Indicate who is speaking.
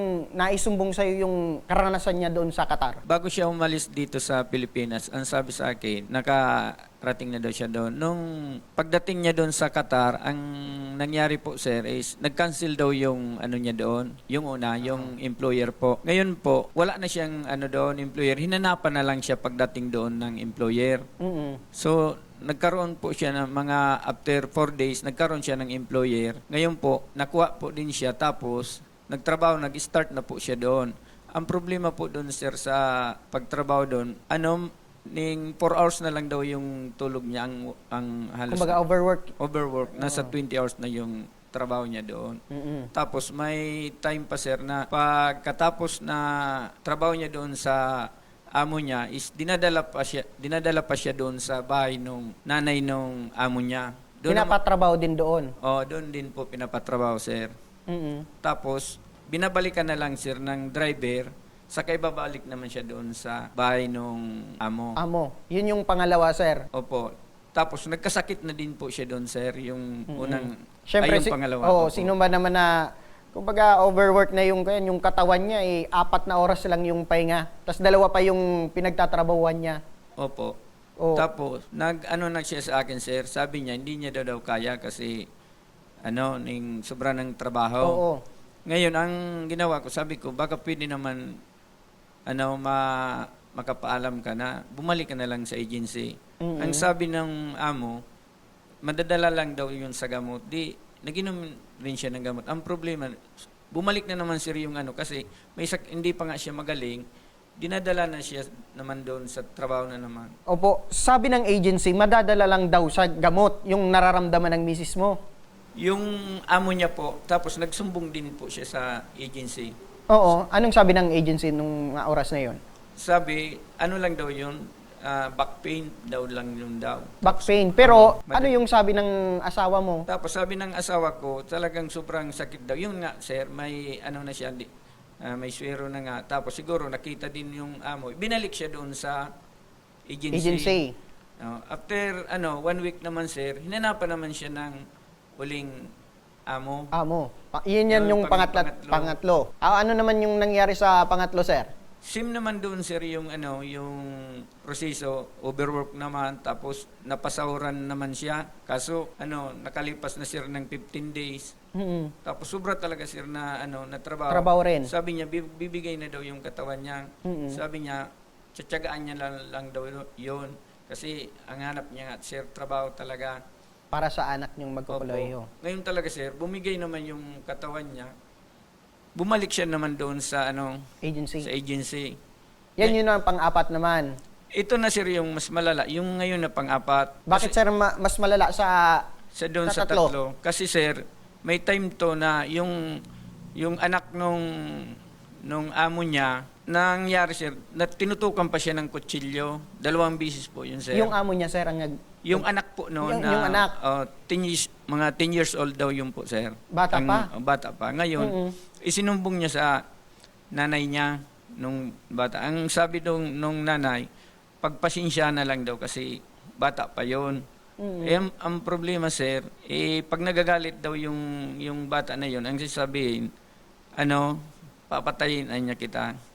Speaker 1: naisumbong sa'yo yung karanasan niya doon sa Qatar?
Speaker 2: Bago siya umalis dito sa Pilipinas, ang sabi sa akin, nakarating na daw siya doon. Nung pagdating niya doon sa Qatar, ang nangyari po, sir, is nag-cancel daw yung ano niya doon, yung una, yung employer po. Ngayon po, wala na siyang ano doon, employer. Hinanapan na lang siya pagdating doon ng employer.
Speaker 1: Mm-mm.
Speaker 2: So, nagkaroon po siya ng mga after 4 days, nagkaroon siya ng employer. Ngayon po, nakuha po din siya tapos nagtrabaho, nag-start na po siya doon. Ang problema po doon, sir, sa pagtrabaho doon, ano, ning 4 hours na lang daw yung tulog niya, ang, ang halos
Speaker 1: Kumbaga overwork.
Speaker 2: overwork. Nasa 20 hours na yung trabaho niya doon.
Speaker 1: Mm-mm.
Speaker 2: Tapos may time pa sir na pagkatapos na trabaho niya doon sa amo niya is dinadala pa siya dinadala pa siya doon sa bahay nung nanay nung amo niya. Doon
Speaker 1: Pinapatrabaho din doon.
Speaker 2: oh, doon din po pinapatrabaho sir.
Speaker 1: Mm-mm.
Speaker 2: Tapos binabalikan na lang sir ng driver saka ibabalik naman siya doon sa bahay nung amo.
Speaker 1: Amo. Yun yung pangalawa, sir.
Speaker 2: Opo. Tapos nagkasakit na din po siya doon sir yung unang
Speaker 1: Siyempre,
Speaker 2: ay, yung
Speaker 1: si-
Speaker 2: pangalawa.
Speaker 1: Oo,
Speaker 2: Opo.
Speaker 1: sino ba naman na, kumbaga, overwork na yung, kaya, yung katawan niya, eh, apat na oras lang yung pahinga. Tapos dalawa pa yung pinagtatrabahuan niya.
Speaker 2: Opo.
Speaker 1: Oo.
Speaker 2: Tapos, nag-ano na siya sa akin, sir. Sabi niya, hindi niya daw, daw kaya kasi, ano, ning sobra ng trabaho.
Speaker 1: Oo.
Speaker 2: Ngayon, ang ginawa ko, sabi ko, baka pwede naman, ano, ma makapaalam ka na, bumalik ka na lang sa agency.
Speaker 1: Mm-mm.
Speaker 2: Ang sabi ng amo, madadala lang daw yun sa gamot. Di, naginom rin siya ng gamot. Ang problema, bumalik na naman sir yung ano, kasi may sak- hindi pa nga siya magaling, dinadala na siya naman doon sa trabaho na naman.
Speaker 1: Opo, sabi ng agency, madadala lang daw sa gamot yung nararamdaman ng misis mo.
Speaker 2: Yung amo niya po, tapos nagsumbong din po siya sa agency.
Speaker 1: Oo, anong sabi ng agency nung mga oras na yon?
Speaker 2: Sabi, ano lang daw yun, ah, back pain daw lang yun daw.
Speaker 1: Back pain. Pero
Speaker 2: Mad-
Speaker 1: ano yung sabi ng asawa mo?
Speaker 2: Tapos sabi ng asawa ko, talagang sobrang sakit daw. Yun nga, sir, may ano na siya, di, ah, may swero na nga. Tapos siguro nakita din yung amo. Binalik siya doon sa agency.
Speaker 1: Agency.
Speaker 2: Oh, after ano, one week naman, sir, hinanapan naman siya ng huling amo.
Speaker 1: Amo. Pa- yun yan
Speaker 2: Yung
Speaker 1: yung
Speaker 2: pang-
Speaker 1: pangatla,
Speaker 2: pangatlo.
Speaker 1: pangatlo. Ah, ano naman yung nangyari sa pangatlo, sir?
Speaker 2: Sim naman doon, sir, yung ano, yung proseso, overwork naman, tapos napasahuran naman siya. Kaso, ano, nakalipas na sir ng 15 days.
Speaker 1: Mm-mm.
Speaker 2: Tapos sobra talaga sir na ano na trabaho.
Speaker 1: Trabaho rin.
Speaker 2: Sabi niya bi- bibigay na daw yung katawan niya.
Speaker 1: Mm-mm.
Speaker 2: Sabi niya tsatsagaan niya lang, lang daw yun kasi ang hanap niya nga sir trabaho talaga.
Speaker 1: Para sa anak niyong magkukuloyo.
Speaker 2: Ngayon talaga sir, bumigay naman yung katawan niya. Bumalik siya naman doon sa ano
Speaker 1: Agency.
Speaker 2: sa agency.
Speaker 1: Yan yun ang pang-apat naman.
Speaker 2: Ito na sir yung mas malala, yung ngayon na pang-apat.
Speaker 1: Bakit, sir, ma- mas malala sa...
Speaker 2: sa doon
Speaker 1: Sa
Speaker 2: sa
Speaker 1: tatlo.
Speaker 2: tatlo. Kasi sir, may time to na yung yung anak nung nung amo niya nangyari sir, na tinutukan pa siya ng kutsilyo. Dalawang bisis po yun sir.
Speaker 1: Yung amo niya, sir, ang nag...
Speaker 2: Yung anak po noon
Speaker 1: Yung- yung anak.
Speaker 2: oh, 10 years, mga 10 years old daw yun po sir.
Speaker 1: Bata
Speaker 2: Ang-
Speaker 1: pa?
Speaker 2: oh, bata pa. Ngayon,
Speaker 1: Mm-mm.
Speaker 2: isinumbong niya sa nanay niya nung bata. Ang sabi nung, nung nanay, pagpasensya na lang daw kasi bata pa yon. Eh, ang, ang problema, sir, eh, pag nagagalit daw yung, yung bata na yon, ang sasabihin, ano, papatayin na niya kita.